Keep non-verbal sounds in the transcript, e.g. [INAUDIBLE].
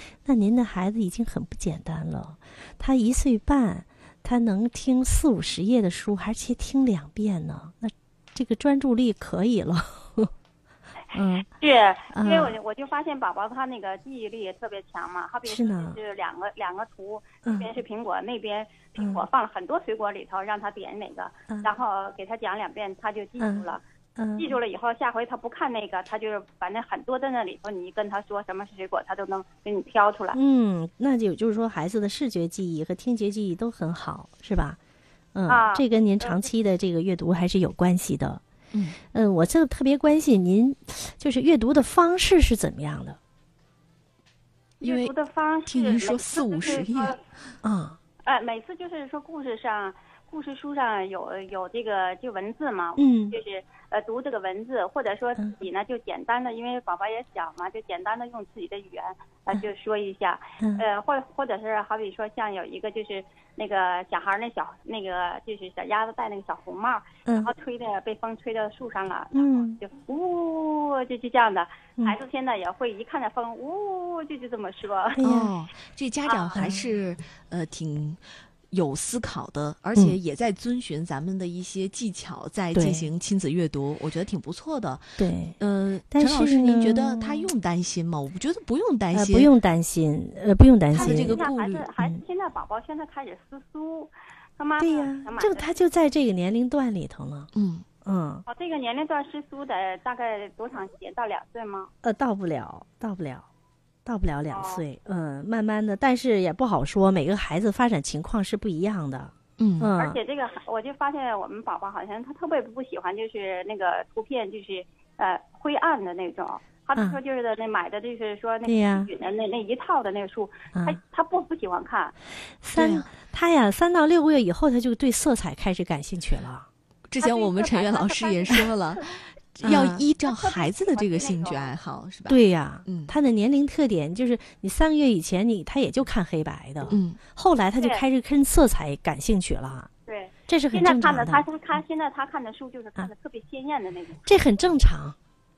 那您的孩子已经很不简单了，他一岁半，他能听四五十页的书，而且听两遍呢，那这个专注力可以 [LAUGHS] 了。嗯是，嗯因为我就我就发现宝宝他那个记忆力也特别强嘛，好比是说呢就是两个两个图，这嗯边是苹果，那边苹果嗯放了很多水果里头，让他点哪个，嗯然后给他讲两遍，他就记住了。嗯，记住了以后，下回他不看那个，他就是反正很多在那里头，你一跟他说什么是水果，他都能给你挑出来。嗯，那就就是说，孩子的视觉记忆和听觉记忆都很好，是吧？嗯，啊这跟您对长期的这个阅读还是有关系的。嗯嗯，我这特别关心您，就是阅读的方式是怎么样的因为阅读的方式，听您说每次四五就是十页说啊？哎，每次就是说故事上，故事书上有有这个就文字嘛，嗯就是呃读这个文字，或者说自己呢就简单的，因为宝宝也小嘛，就简单的用自己的语言啊、呃、就说一下，嗯呃或或者是好比说像有一个就是那个小孩儿那小那个就是小鸭子戴那个小红帽，然嗯后吹的被风吹到树上了，嗯就呜就就这样的，嗯孩子现在也会一看到风呜就就这么说，哎呀，哦，这家长还是、呃挺有思考的，而且嗯也在遵循咱们的一些技巧，在对进行亲子阅读，我觉得挺不错的。对。呃，但陈是老师，您呢觉得他用担心吗？我觉得不用担呃，心，不用担心，呃，不用担他的心。这个那顾孩虑子孩子嗯现在宝宝现在开始思苏，他妈妈对呀、想买就的他就在这个年龄段里头呢。嗯，嗯，哦，这个年龄段失苏的大概多长时间？到两岁吗？呃，到不了，到不了，到不了两哦岁。嗯，慢慢的，但是也不好说，每个孩子发展情况是不一样的。嗯嗯，而且这个我就发现我们宝宝好像他特别不喜欢，就是那个图片，就是呃灰暗的那种。好比说就是那买的就是说嗯那对呀个细菌的那那一套的那个书，啊他，他不不喜欢看，对三啊他呀，三到六个月以后，他就对色彩开始感兴趣了。之他前对我们色陈彩月他老特师别也喜说了，要 [LAUGHS] 嗯依照他特别孩喜子的欢这个那兴趣种爱好，是吧？，对呀、嗯他的年龄特点就是你三个月以前你他也就看黑白的，嗯，后来他就对开始跟色彩感兴趣了，对。这是很现在正看常的的。嗯他他看现在他看的书就是看的特别鲜艳的那种，这很正常。